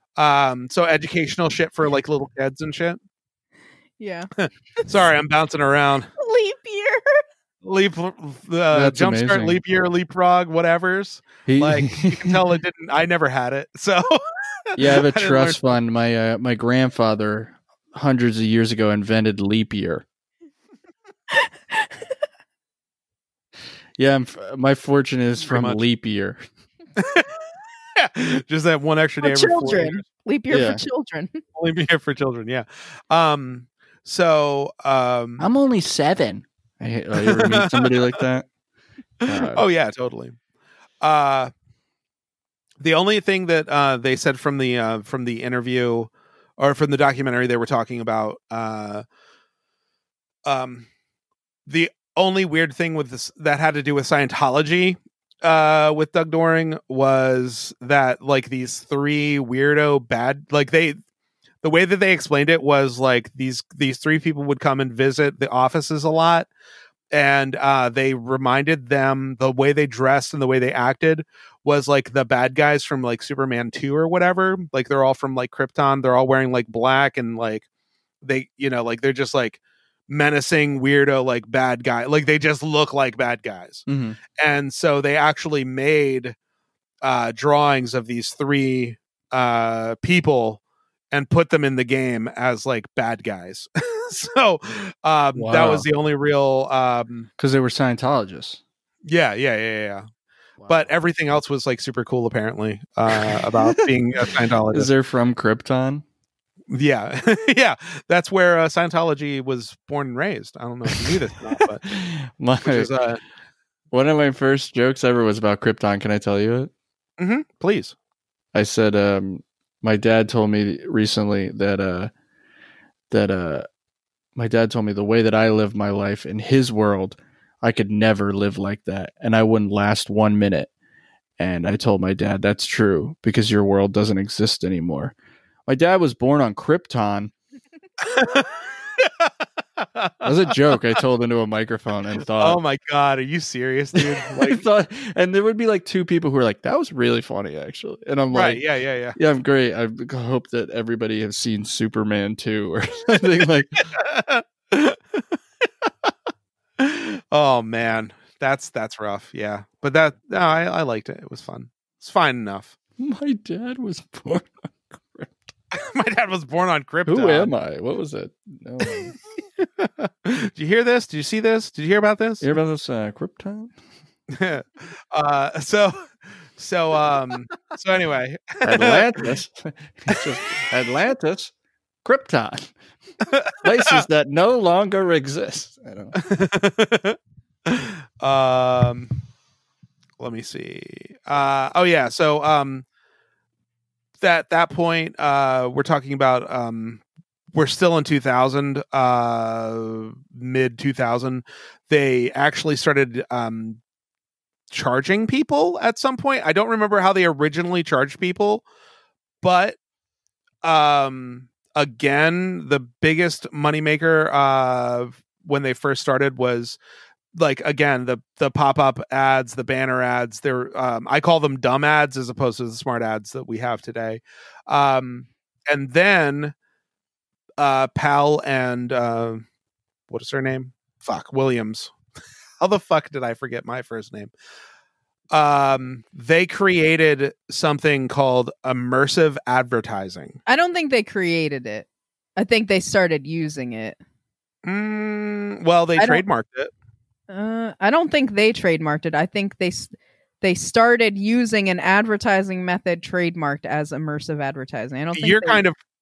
um so educational shit for like little kids and shit yeah. sorry i'm bouncing around Leap year. leap uh jump start amazing. leap year leapfrog whatever's He- like, you can tell it didn't i never had it so yeah, I have a didn't learn- trust fund. My uh, my grandfather hundreds of years ago invented leap year. yeah, I'm, f- my fortune is Pretty from much. leap year. just that one extra day For every four children. Leap year Yeah. for children. only be here for children yeah um so um I'm only seven. I hate, oh, you ever meet somebody like that? God. oh yeah, totally. Uh the only thing that uh they said from the uh from the interview or from the documentary they were talking about uh um the only weird thing with this that had to do with Scientology uh with Doug Doring was that like these three weirdo bad like they the way that they explained it was like these these three people would come and visit the offices a lot and uh, they reminded them the way they dressed and the way they acted was like the bad guys from like Superman 2 or whatever. Like they're all from like Krypton. They're all wearing like black and like they, you know, like they're just like menacing, weirdo, like bad guy. Like they just look like bad guys Mhm. and so they actually made uh, drawings of these three uh, people and put them in the game as like bad guys. so um, that Wow. was the only real, um, 'Cause they were Scientologists. yeah, yeah, yeah, yeah. But everything else was like super cool, apparently, uh, about being a Scientologist. Is they're from Krypton? yeah, yeah, that's where uh, Scientology was born and raised. I don't know if you knew this, or not, but My- which is, uh, one of my first jokes ever was about Krypton. Can I tell you it? mhm, please, I said, um, my dad told me recently that uh, that uh, my dad told me the way that I live my life in his world, I could never live like that, and I wouldn't last one minute. And I told my dad that's true because your world doesn't exist anymore. My dad was born on Krypton. That was a joke I told into a microphone and thought, oh my god, are you serious, dude? I Like, thought, and there would be like two people who were like, "That was really funny, actually." And I'm right? like, Yeah, yeah, yeah. "Yeah, I'm great. I hope that everybody has seen Superman 2 or something like." oh man, that's that's rough. Yeah, but that no, I, I liked it. It was fun. It's fine enough. My dad was born. My dad was born on Krypton. Who am I? What was it? No, you Did you hear this? Did you see this? Did you hear about this? hear about this uh, Krypton? uh, so, so um, so anyway, Atlantis, It's just Atlantis, Krypton, places that no longer exist. I don't know. um let me see uh oh yeah so um that that point uh we're talking about um we're still in 2000 uh mid 2000 they actually started um charging people at some point. I don't remember how they originally charged people, but um again, the biggest moneymaker uh when they first started was like again the the pop-up ads the banner ads they're um i call them dumb ads as opposed to the smart ads that we have today um and then uh pal and uh what is her name fuck williams how the fuck did i forget my first name um they created something called immersive advertising I don't think they created it. I think they started using it. Mm, well they I don't- trademarked it Uh, I don't think they trademarked it. I think they s- they started using an advertising method trademarked as immersive advertising. I don't. Think you're they- kind of